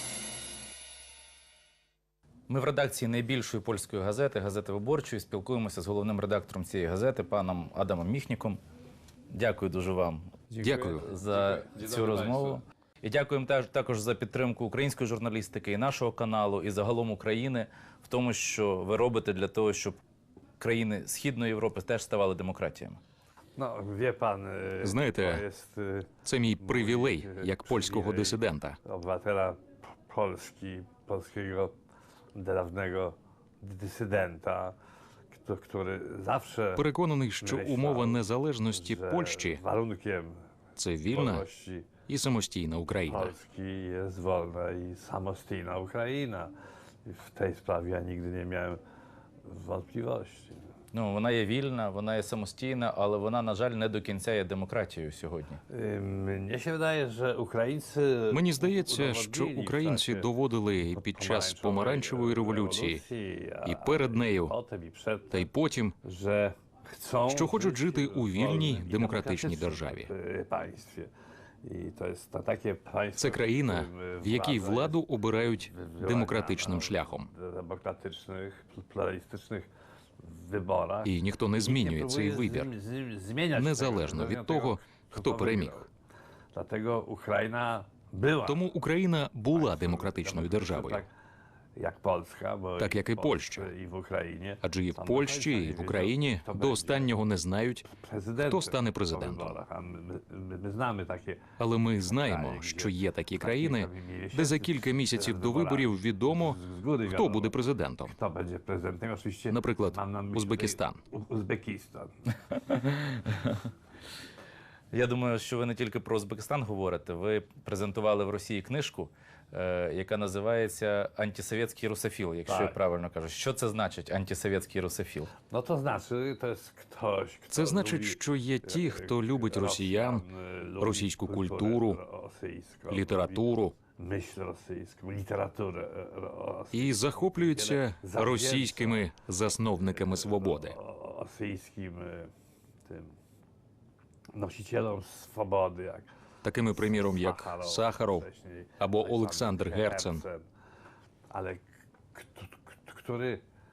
Ми в редакції найбільшої польської газети, газети виборчої, спілкуємося з головним редактором цієї газети, паном Адамом Міхніком. Дякую дуже вам Дякую. за цю розмову. І дякуємо також за підтримку української журналістики і нашого каналу, і загалом України в тому, що ви робите для того, щоб країни Східної Європи теж ставали демократіями. No, wie pan, e, Знаєте, to jest e, Це мій привілей як польського дисидента. P- Polski, polskiego dawnego dysydenta, kto- który zawsze Переконаний, що умова незалежності Польщі warunkiem це вільна wolności і самостійна Україна. Polski jest wolna i samostijna Ukraina. I w tej sprawie ja nigdy nie miałem wątpliwości. Ну, вона є вільна, вона є самостійна, але вона, на жаль, не до кінця є демократією сьогодні. Ukraińcy Мені здається, що українці доводили під час помаранчевої революції, і перед нею, та й потім, що хочуть жити у вільній, демократичній державі. Це країна, в якій владу обирають демократичним шляхом. І ніхто не змінює цей вибір, незалежно від того, хто переміг. Ukraina była Тому Україна була демократичною державою. Tak jak Polska, Так, як і Польща. і в Україні. Адже і в Польщі, і в Україні до останнього не знають, хто стане президентом. Але ми знаємо, що є такі країни, де за кілька місяців до виборів відомо, хто буде президентом. Хто буде президентом? Наприклад, Узбекистан. Узбекистан. Я думаю, що ви не тільки про Узбекистан говорите. Ви презентували в Росії книжку, яка називається Антисовєтський русофіл, якщо Так. я правильно кажу. Що це значить антисовєтський русофіл? To jest ktoś, Це значить, що є ті, хто любить росіян, російську культуру, літературу rosyjską. і захоплюються російськими засновниками свободи. e, tym nosicielom swobody, jak Такими приміром, як Сахаров, або Олександр Герцен.